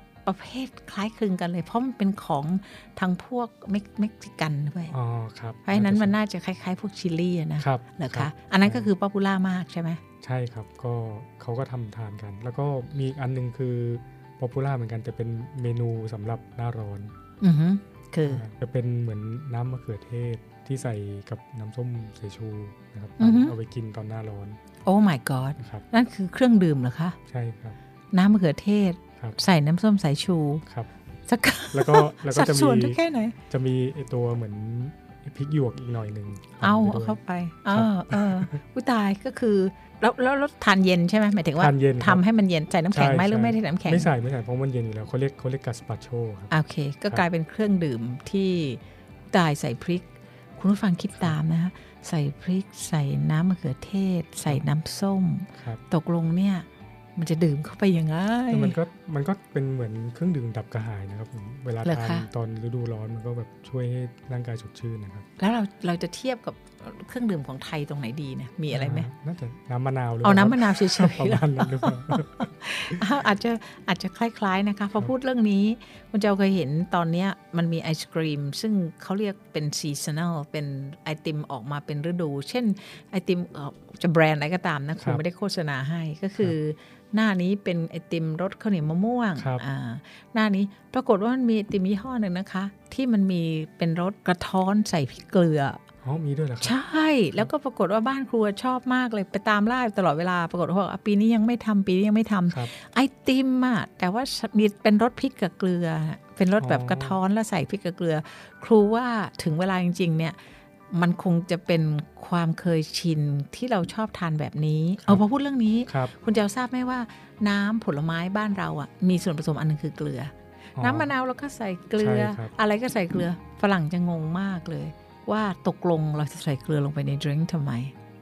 ประเภทคล้ายคลึงกันเลย เพราะมันเป็นของทางพวกเม็กเม็กซิกันด้วย อ๋อครับ เพราะฉะนั้นมันน่าจะคล้ายๆ พวกชิลลี่อะนะครับ เหรอ รั คะ บ อันนั้นก็คือป๊อปปูล่ามากใช่ไหม ใช่ครับก็เขาก็ทำทานกัน แล้วก็มีอีกอันหนึงคือป๊อปปูล่าเหมือนกันแต่เป็นเมนูสำหรับหน้าร้อน อือฮึคือ จะเป็นเหมือนน้ำมะเขือเทศที่ใส่กับน้ำส้มสายชูนะครับเอาไปกินตอนหน้าร้อน โอ้ my god นะครับ นั่นคือเครื่องดื่มเหรอคะ ใช่ครับ น้ำมะเขือเทศ ครับ ใส่น้ำส้มสายชู ครับ สัก แล้วก็แล้วก็ สัด จะ ส่วน มี จะแค่ไหน จะมีไอตัวเหมือนพริกหยวกอีกหน่อยหนึ่ง เอา หั่เอานไปด้วย เข้าไป ครั เอบ อเออผู้ตายก็คือ แล้วแล้วแล้วทานเย็นใช่ไหมหมายถึงว่า ทานเย็นครับ ทำให้มันเย็นใส่น้ำแข็ง ใช่ ไหมหรือ ใช่ ไม่ได้ใส่น้ำแข็ง ไม่ใส่ไม่ใส่เพราะมันเย็นอยู่แล้วเขาเรียกเขาเรียกกัสปาโชครับ อ่ะโอเค ก็ ครับ กลายเป็นเครื่องดื่มที่ผู้ตายใส่พริก คุณผู้ฟังคิดตามนะคะใส่พริก ใส่น้ำมะเขือเทศ ใส่น้ำส้ม ครับ ตกลงเนี่ย มันจะดื่มเข้าไปยังไง แต่มันก็มันก็เป็นเหมือนเครื่องดื่มดับกระหายนะครับผมเวลา เหรอ ทา คะ นตอนฤดูร้อนมันก็แบบช่วยให้ร่างกายสดชื่นนะครับ แล้วเราเราจะเทียบกับเครื่องดื่มของไทยตรงไหนดีเนี่ยมีอะไรไหม น่าจะน้ำมะนาวหรื เอา ปล่ น้ำมะนาวเฉย ประ ๆ มาณนั้นหรือเปล่า อ้าวอาจจะอาจจะคล้ายๆนะคะพอพูดเรื่องนี้ คุณเจ้าเคยเห็นตอนเนี้ยมันมีไอศกรีม ซึ่งเขาเรียกเป็นซีซัน a ลเป็นไอติมออกมาเป็นฤดู เช่นไอติมเอ่อจะแบรนด์อะไรก็ตามนะคุ ครั ณ บ ไม่ได้โฆษณาให้ก็คือ หน้านี้เป็นไอติมรสข้าวเหนียวมะม่วง ครับ อ่าหน้านี้ปรากฏว่ามันมีไอติมยี่ห้อหนึ่งนะคะ ที่มันมีเป็นรสกระท้อนใส่พริกเกลือ อ๋อมีด้วยเหรอค ใช รับ่ แล้วก็ปรากฏว่าบ้านครัวชอบมากเลยไปตามล่าตลอดเวลา ปรากฏว่าบอกอ่ะปีนี้ยังไม่ทำปีนี้ยังไม่ทำ ครับ ไอติมอะแต่ว่ามีเป็นรสพริกกับเกลือ เป็นรสแบบ อ๋อ กระท้อนแล้วใส่พริกกับเกลือ ครูว่าถึงเวลาจริง ๆ เนี่ย มันคงจะเป็นความเคยชินที่เราชอบทานแบบนี้ เอาพอพูดเรื่องนี้ ครับ คุณเจ้าทราบไหมว่าน้ำผลไม้บ้านเราอะมีส่วนผสมอันหนึงคือเกลือ อ๋อ น้ำมะนาวเราก็ใส่เกลือ ใช่ครับ อะไรก็ใส่เกลือฝรั่งจะงงมากเลย ว่าตกลงเราจะใส่เกลือลงไปในดริงก์ทำไม